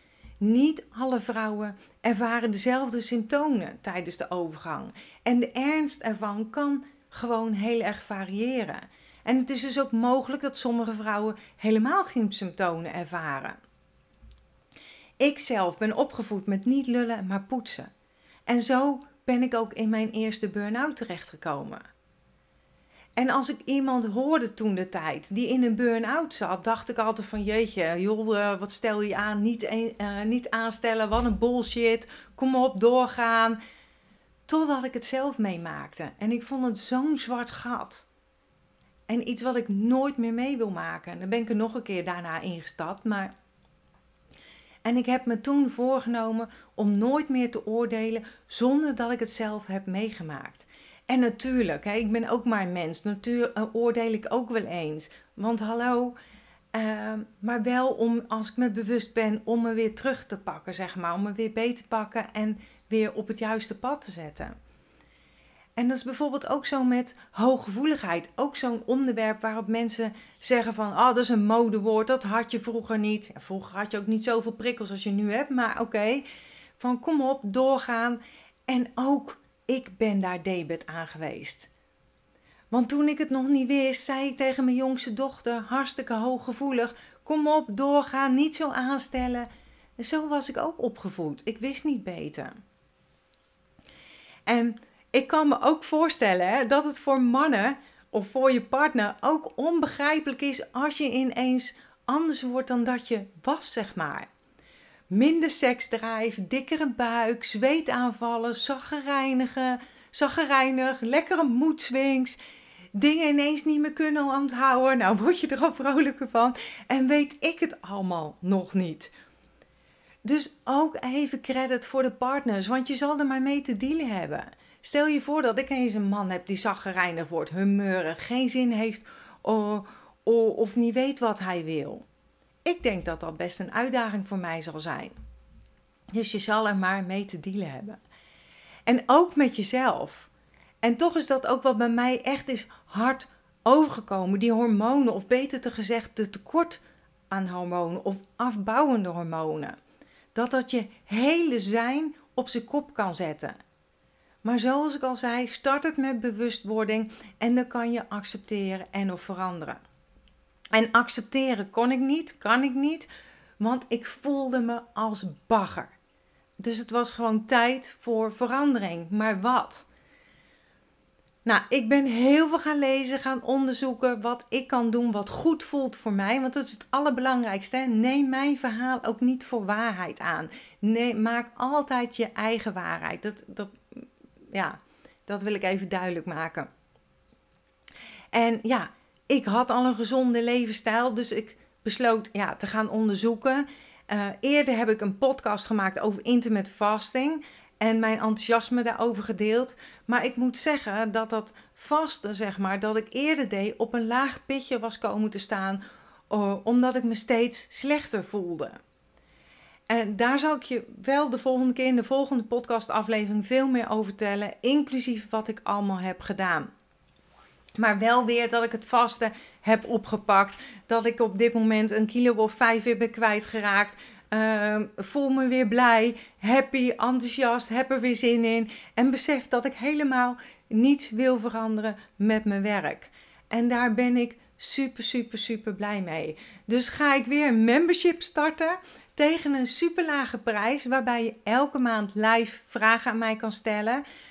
Niet alle vrouwen ervaren dezelfde symptomen tijdens de overgang. En de ernst ervan kan gewoon heel erg variëren. En het is dus ook mogelijk dat sommige vrouwen helemaal geen symptomen ervaren. Ik zelf ben opgevoed met niet lullen, maar poetsen. En zo ben ik ook in mijn eerste burn-out terechtgekomen. En als ik iemand hoorde toen de tijd die in een burn-out zat, dacht ik altijd van jeetje, joh, eh, wat stel je aan? Niet, uh, niet aanstellen, wat een bullshit. Kom op, doorgaan. Totdat ik het zelf meemaakte. En ik vond het zo'n zwart gat. En iets wat ik nooit meer mee wil maken. Dan ben ik er nog een keer daarna ingestapt. Maar... En ik heb me toen voorgenomen om nooit meer te oordelen zonder dat ik het zelf heb meegemaakt. En natuurlijk, hè, ik ben ook maar een mens. Natuurlijk eh, oordeel ik ook wel eens. Want hallo, uh, maar wel om, als ik me bewust ben, om me weer terug te pakken, zeg maar. Om me weer beter te pakken en weer op het juiste pad te zetten. En dat is bijvoorbeeld ook zo met hooggevoeligheid. Ook zo'n onderwerp waarop mensen zeggen van... Oh, dat is een modewoord, dat had je vroeger niet. vroeger had je ook niet zoveel prikkels als je nu hebt, maar oké. Van kom op, doorgaan. En ook, ik ben daar debet aan geweest. Want toen ik het nog niet wist, zei ik tegen mijn jongste dochter, hartstikke hooggevoelig... Kom op, doorgaan, niet zo aanstellen. En zo was ik ook opgevoed. Ik wist niet beter. En ik kan me ook voorstellen hè, dat het voor mannen of voor je partner ook onbegrijpelijk is als je ineens anders wordt dan dat je was, zeg maar. Minder seksdrijf, dikkere buik, zweetaanvallen, zaggerijnigen, zaggerijnig, lekkere moedswings, dingen ineens niet meer kunnen onthouden. Nou, word je er al vrolijker van en weet ik het allemaal nog niet. Dus ook even credit voor de partners, want je zal er maar mee te dealen hebben. Stel je voor dat ik eens een man heb die zaggerijnig wordt, humeurig, geen zin heeft of niet weet wat hij wil. Ik denk dat dat best een uitdaging voor mij zal zijn. Dus je zal er maar mee te dealen hebben. En ook met jezelf. En toch is dat ook wat bij mij echt is hard overgekomen. Die hormonen, of beter te gezegd, de tekort aan hormonen of afbouwende hormonen. Dat dat je hele zijn op zijn kop kan zetten. Maar zoals ik al zei, start het met bewustwording en dan kan je accepteren en of veranderen. En accepteren kon ik niet, kan ik niet, want ik voelde me als bagger. Dus het was gewoon tijd voor verandering. Maar wat? Nou, ik ben heel veel gaan lezen, gaan onderzoeken wat ik kan doen wat goed voelt voor mij. Want dat is het allerbelangrijkste. Neem mijn verhaal ook niet voor waarheid aan. Maak altijd je eigen waarheid. Dat, dat ja, dat wil ik even duidelijk maken. En ja, ik had al een gezonde levensstijl, dus ik besloot ja, te gaan onderzoeken. Uh, eerder heb ik een podcast gemaakt over intermittent fasting en mijn enthousiasme daarover gedeeld. Maar ik moet zeggen dat dat vasten, zeg maar, dat ik eerder deed op een laag pitje was komen te staan, uh, omdat ik me steeds slechter voelde. En daar zal ik je wel de volgende keer in de volgende podcastaflevering veel meer over vertellen, inclusief wat ik allemaal heb gedaan. Maar wel weer dat ik het vaste heb opgepakt. Dat ik op dit moment een kilo of vijf weer ben kwijtgeraakt. Uh, voel me weer blij, happy, enthousiast, heb er weer zin in. En besef dat ik helemaal niets wil veranderen met mijn werk. En daar ben ik super, super, super blij mee. Dus ga ik weer een membership starten tegen een super lage prijs, waarbij je elke maand live vragen aan mij kan stellen.